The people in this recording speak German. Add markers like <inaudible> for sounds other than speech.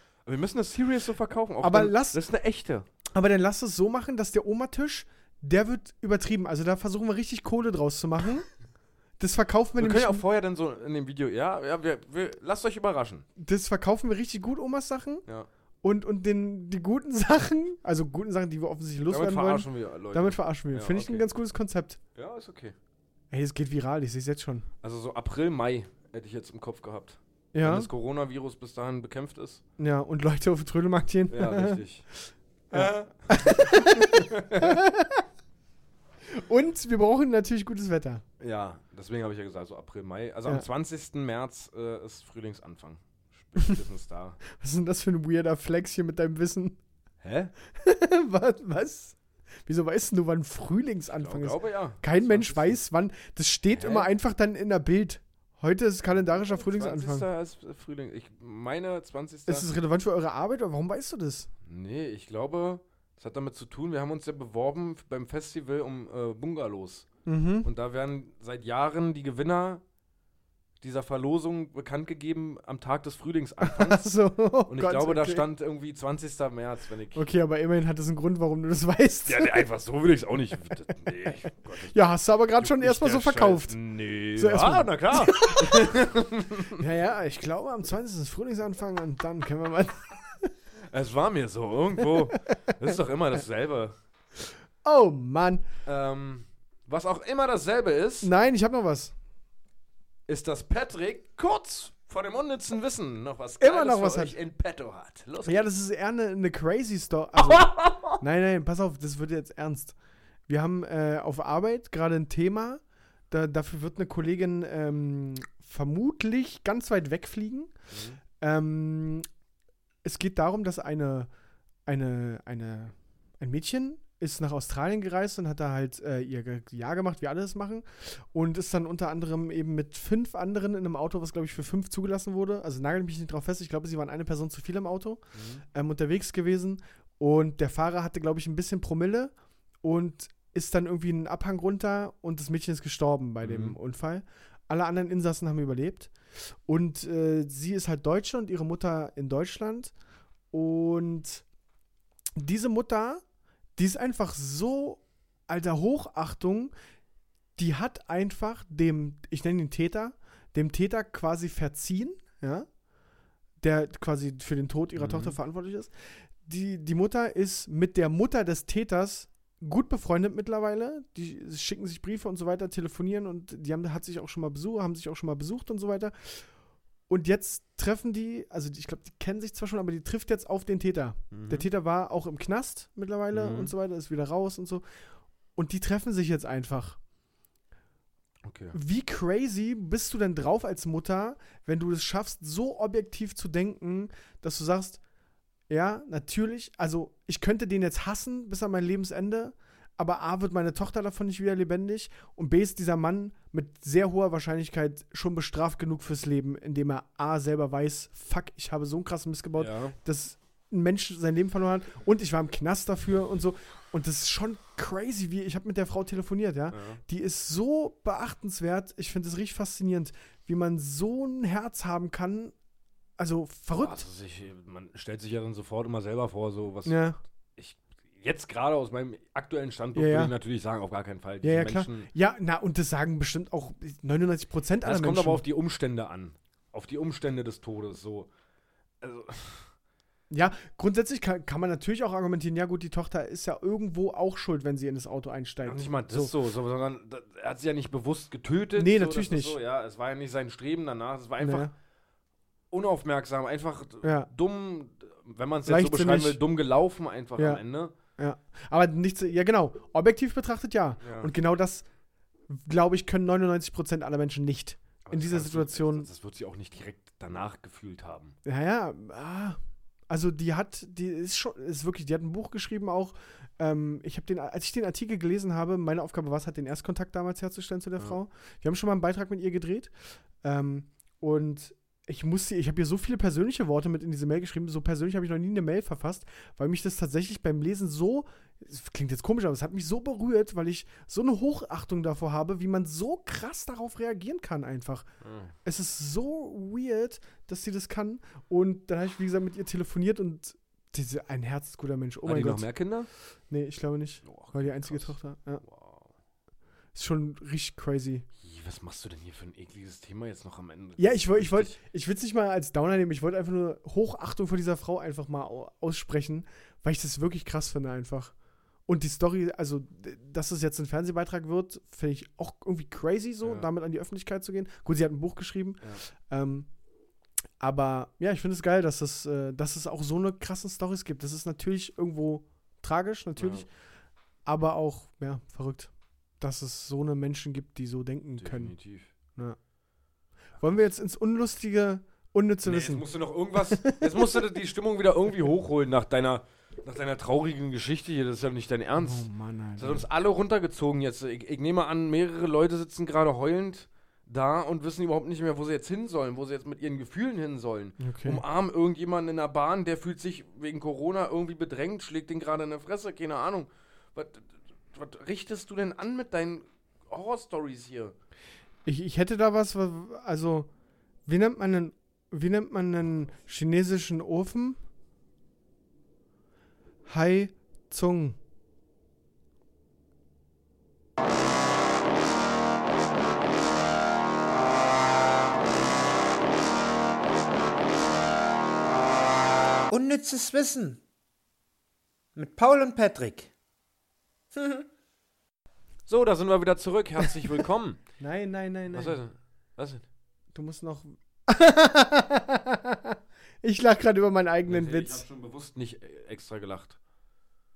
wir müssen das Serious so verkaufen. Auch Aber dann- lass- Das ist eine echte. Aber dann lass es so machen, dass der Omatisch, der wird übertrieben. Also da versuchen wir richtig Kohle draus zu machen. Das verkaufen wir, Wir können nämlich, ja auch vorher dann so in dem Video, ja, ja wir, wir, lasst euch überraschen. das verkaufen wir richtig gut, Omas Sachen. Ja. Und, und den, die guten <laughs> Sachen, also guten Sachen, die wir offensichtlich Damit loswerden wollen, verarschen wir Leute. damit verarschen wir. Ja, Finde ich ein okay. ganz gutes Konzept. ja, ist okay. Ey, es geht viral, ich sehe es jetzt schon. Also so April, Mai hätte ich jetzt im Kopf gehabt. Wenn Ja, das Coronavirus bis dahin bekämpft ist. ja und Leute auf den Trödelmarkt gehen. Ja, richtig. Ja. <laughs> und wir brauchen natürlich gutes Wetter. Ja, deswegen habe ich ja gesagt, so April, Mai. Also Ja. am 20. März äh, ist Frühlingsanfang. Spätestens <laughs> da. Was ist denn das für ein weirder Flex hier mit deinem Wissen? <laughs> Hä? Was? Was? Wieso weißt denn du, wann Ich Frühlingsanfang ist? glaube ja. Kein Mensch 20.. weiß, wann. Das steht Hä? immer einfach dann in der Bild. Heute ist kalendarischer Frühlingsanfang. 20. ist Frühling. Ich meine 20. Ist das relevant für eure Arbeit oder warum weißt du das? Nee, ich glaube, es hat damit zu tun, wir haben uns ja beworben f- beim Festival um äh, Bungalows. Mhm. Und da werden seit Jahren die Gewinner dieser Verlosung bekannt gegeben am Tag des <laughs> Ach Frühlingsanfangs. so. Oh Und ich Gott, glaube, da okay. stand irgendwie 20. März, wenn ich. Okay, aber immerhin hat es einen Grund, warum du das <laughs> weißt. Ja, Ja, nee, einfach so will ich es auch <laughs> nicht. Nee, Gott, ich hast du aber gerade schon nicht erstmal so der verkauft. Scheiß. Nee. So ja, erstmal- na klar. Ja, ja, ich glaube, am 20. ist Frühlingsanfang und dann können wir mal. es war mir so irgendwo. Das ist doch immer dasselbe. Oh Mann. Ähm, was auch immer dasselbe ist. Nein, ich habe noch was. ist, dass Patrick kurz vor dem unnützen Wissen noch was Immer noch für was euch in petto hat. Los Ja, geht's. das ist eher eine, eine crazy Story. Also, nein, nein, pass auf, das wird jetzt ernst. Wir haben äh, auf Arbeit gerade ein Thema. Da, dafür wird eine Kollegin ähm, vermutlich ganz weit wegfliegen. Ähm, es geht darum, dass eine, eine, eine, ein Mädchen ist nach Australien gereist und hat da halt äh, ihr Ge- Jahr gemacht, wie alle das machen. Und ist dann unter anderem eben mit fünf anderen in einem Auto, was glaube ich für fünf zugelassen wurde. Also nagel mich nicht drauf fest. Ich glaube, sie waren eine Person zu viel im Auto ähm, unterwegs gewesen. Und der Fahrer hatte, glaube ich, ein bisschen Promille und ist dann irgendwie einen Abhang runter und das Mädchen ist gestorben bei dem Mhm. Unfall. Alle anderen Insassen haben überlebt. Und äh, sie ist halt Deutsche und ihre Mutter in Deutschland. Und diese Mutter, die ist einfach so alter Hochachtung, die hat einfach dem, ich nenne ihn Täter, dem Täter quasi verziehen, ja, der quasi für den Tod ihrer Mhm. Tochter verantwortlich ist. Die, die Mutter ist mit der Mutter des Täters gut befreundet mittlerweile. Die schicken sich Briefe und so weiter, telefonieren und die haben hat sich auch schon mal besucht, haben sich auch schon mal besucht und so weiter. Und jetzt treffen die, also die- ich glaube, die kennen sich zwar schon, aber die trifft jetzt auf den Täter. Der Täter war auch im Knast mittlerweile Mhm. und so weiter, ist wieder raus und so. Und die treffen sich jetzt einfach. Okay. Wie crazy bist du denn drauf als Mutter, wenn du es schaffst, so objektiv zu denken, dass du sagst, ja, natürlich, also ich könnte den jetzt hassen bis an mein Lebensende, aber A wird meine Tochter davon nicht wieder lebendig und B ist dieser Mann mit sehr hoher Wahrscheinlichkeit schon bestraft genug fürs Leben, indem er A selber weiß, fuck, ich habe so einen krassen Mist gebaut, Ja. dass ein Mensch sein Leben verloren hat und ich war im Knast dafür und so. Und das ist schon crazy, wie ich habe mit der Frau telefoniert, ja. Ja. Die ist so beachtenswert. Ich finde es richtig faszinierend, wie man so ein Herz haben kann. Also verrückt. Also sich, man stellt sich ja dann sofort immer selber vor, so was Ja, jetzt gerade aus meinem aktuellen Standpunkt Ja, ja. würde ich natürlich sagen, auf gar keinen Fall. ja, Diese ja klar. Menschen- Ja, na, und das sagen bestimmt auch 99 Prozent aller Das Menschen. kommt aber auf die Umstände an. Auf die Umstände des Todes, so. Also, ja, grundsätzlich kann, kann man natürlich auch argumentieren, ja gut, die Tochter ist ja irgendwo auch schuld, wenn sie in das Auto einsteigt. noch nicht mal das so, so sondern da- er hat sie ja nicht bewusst getötet. Nee, so, natürlich das ist nicht. So, ja, es war ja nicht sein Streben danach, es war Naja. einfach unaufmerksam, einfach Ne? Ja. dumm, wenn man es jetzt so Leichtsinnig. beschreiben will, dumm gelaufen einfach Ja. am Ende. Ja, aber nicht, so- ja genau, objektiv betrachtet ja. Ja. Und genau das, glaube ich, können 99% aller Menschen nicht. Aber In das dieser kannst du- Situation- Das, das wird sie auch nicht direkt danach gefühlt haben. Ja, ja, ah, also die hat, die ist schon, ist wirklich, die hat ein Buch geschrieben auch. Ähm, ich habe den, als ich den Artikel gelesen habe, meine Aufgabe war es, halt den Erstkontakt damals herzustellen zu der Ja. Frau. Wir haben schon mal einen Beitrag mit ihr gedreht. Ähm, und ich musste, ich habe ihr so viele persönliche Worte mit in diese Mail geschrieben. So persönlich habe ich noch nie eine Mail verfasst, weil mich das tatsächlich beim Lesen so, es klingt jetzt komisch, aber es hat mich so berührt, weil ich so eine Hochachtung davor habe, wie man so krass darauf reagieren kann einfach. Ah. Es ist so weird, dass sie das kann. Und dann habe ich, wie gesagt, mit ihr telefoniert und diese, ein herzensguter Mensch. Oh Hat mein Ah, die noch Gott. mehr Kinder? Nee, ich glaube nicht. Oh, War die einzige krass. Tochter. Ja. Wow. Ist schon richtig crazy. Ih, Was machst du denn hier für ein ekliges Thema jetzt noch am Ende? Ja, ich, woll- ich wollte Richtig. ich will's nicht mal als Downer nehmen. Ich wollte einfach nur Hochachtung vor dieser Frau einfach mal au- aussprechen, weil ich das wirklich krass finde einfach. Und die Story, also, d- dass es jetzt ein Fernsehbeitrag wird, finde ich auch irgendwie crazy so, Ja. damit an die Öffentlichkeit zu gehen. Gut, sie hat ein Buch geschrieben. Ähm, aber ja, ich finde es geil, dass es, äh, dass es auch so eine krassen Stories gibt. Das ist natürlich irgendwo tragisch, natürlich, Ja, aber auch, ja, verrückt, dass es so eine Menschen gibt, die so denken können. definitiv. Wollen wir jetzt ins unlustige, unnütze Nee, jetzt Wissen? musst du noch irgendwas. Jetzt musst du die Stimmung wieder irgendwie hochholen nach deiner, nach deiner traurigen Geschichte hier. Das ist ja nicht dein Ernst. Oh Mann, Das Alter. hat uns alle runtergezogen jetzt. Ich, ich nehme an, mehrere Leute sitzen gerade heulend da und wissen überhaupt nicht mehr, wo sie jetzt hin sollen, wo sie jetzt mit ihren Gefühlen hin sollen. Okay. Umarmen irgendjemanden in der Bahn, der fühlt sich wegen Corona irgendwie bedrängt, schlägt den gerade in die Fresse, keine Ahnung. Was, was richtest du denn an mit deinen Horror-Stories hier? Ich, ich hätte da was, wa- also, wie nennt man einen, wie nennt man einen chinesischen Ofen? Hai Zung. Unnützes Wissen. Mit Paul und Patrick. So, da sind wir wieder zurück. Herzlich willkommen. Nein, nein, <laughs> nein, Was nein. ist Was denn? Du musst noch. <laughs> ich lach gerade über meinen eigenen Ich Witz. habe schon bewusst nicht äh, extra gelacht.